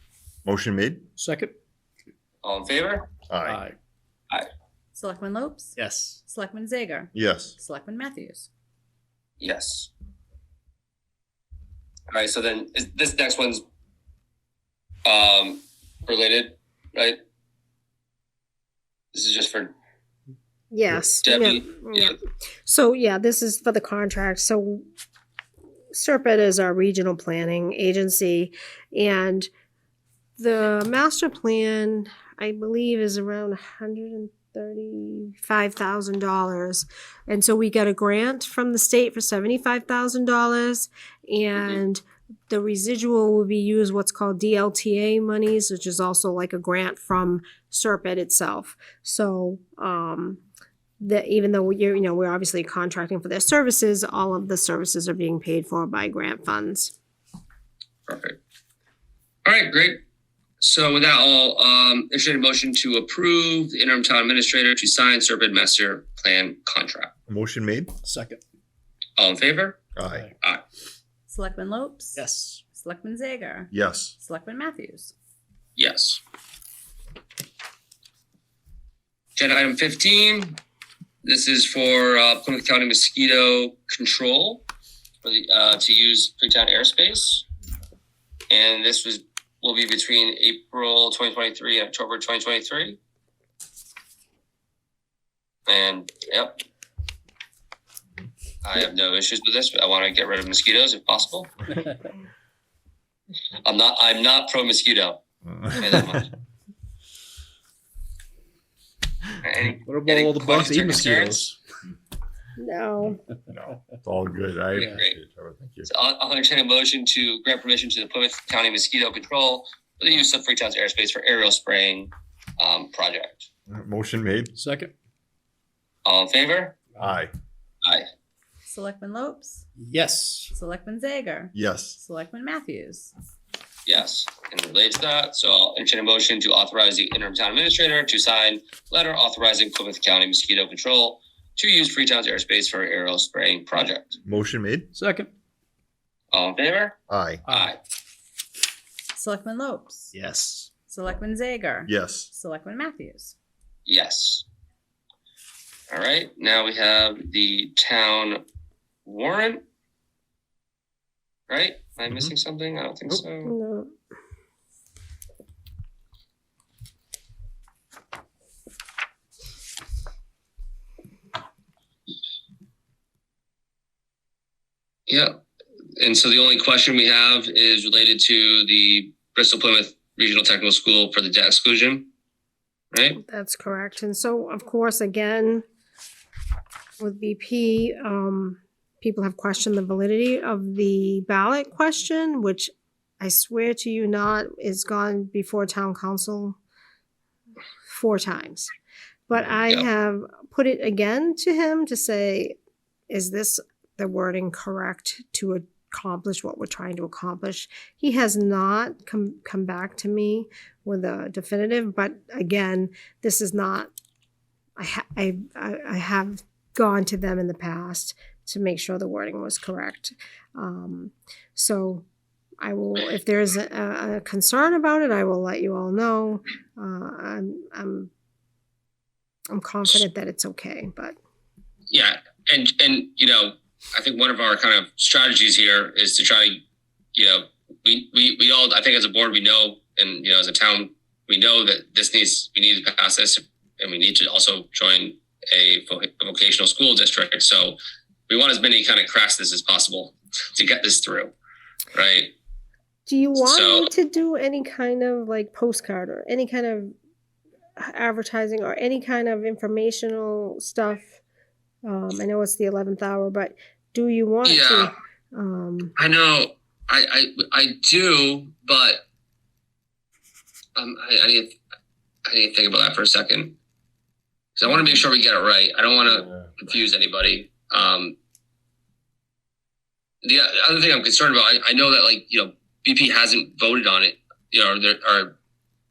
Motion made. Second? All in favor? Aye. Selectman Lopes? Yes. Selectman Zager? Yes. Selectman Matthews? Yes. All right. So then is, this next one's um, related, right? This is just for Yes. yeah, Debbie, yeah. So, yeah, this is for the contract. So Serpent is our regional planning agency and the master plan, I believe, is around hundred and thirty-five thousand dollars. And so we got a grant from the state for seventy-five thousand dollars and the residual will be used what's called DLTA monies, which is also like a grant from Serpent itself. So, um, that even though you're, you know, we're obviously contracting for their services, all of the services are being paid for by grant funds. Perfect. All right, great. So with that, I'll um, entertain a motion to approve the interim town administrator to sign Serpent Master Plan contract. Motion made. Second? All in favor? Aye. Selectman Lopes? Yes. Selectman Zager? Yes. Selectman Matthews? Yes. Agenda item fifteen. This is for uh, Plymouth County mosquito control for the, uh, to use Freetown airspace. And this was will be between April twenty twenty three and October twenty twenty three. And yep. I have no issues with this. I want to get rid of mosquitoes if possible. I'm not I'm not pro mosquito. Okay, that much. Any- What about Any all the bugs that eat questions or mosquitoes? No. No, it's all good. I Yeah, great. appreciate it. Trevor. Thank you. so I'll, I'll entertain a motion to grant permission to the Plymouth County Mosquito Control for the use of Freetown's airspace for aerial spraying um, project. Motion made. Second? All in favor? Aye. Aye. Selectman Lopes? Yes. Selectman Zager? Yes. Selectman Matthews? Yes. And relates to that. So I'll entertain a motion to authorize the interim town administrator to sign letter authorizing Plymouth County Mosquito Control to use Freetown's airspace for aerial spraying project. Motion made. Second? All in favor? Aye. Aye. Selectman Lopes? Yes. Selectman Zager? Yes. Selectman Matthews? Yes. All right, now we have the town warrant. Right? Am I missing something? I don't think Nope. so. No. Yeah. And so the only question we have is related to the Bristol Plymouth Regional Technical School for the debt exclusion. Right? That's correct. And so, of course, again, with BP, um, people have questioned the validity of the ballot question, which I swear to you not is gone before town council four times. But I Yeah. have put it again to him to say, is this the wording correct to accomplish what we're trying to accomplish? He has not come, come back to me with a definitive, but again, this is not, I, ha- I, I I have gone to them in the past to make sure the wording was correct. Um, so I will, if there's a, a concern about it, I will let you all know. Uh, I'm, I'm, I'm confident that it's okay, but Yeah, and and you know, I think one of our kind of strategies here is to try, you know, we we we all I think as a board we know, and you know, as a town we know that this needs we need to pass this, and we need to also join a vo- vocational school district. So we want as many kind of crashes as possible to get this through, right? do you want So- me to do any kind of like postcard or any kind of advertising or any kind of informational stuff? Um, I know it's the 11th hour, but do you want Yeah. to? Um, I know, I I I do, but um, I, I didn't I didn't think about that for a second. So I want to make sure we get it right. I don't want to confuse anybody. Um, the other thing I'm concerned about, I, I know that like you know BP hasn't voted on it, you know, or, there, or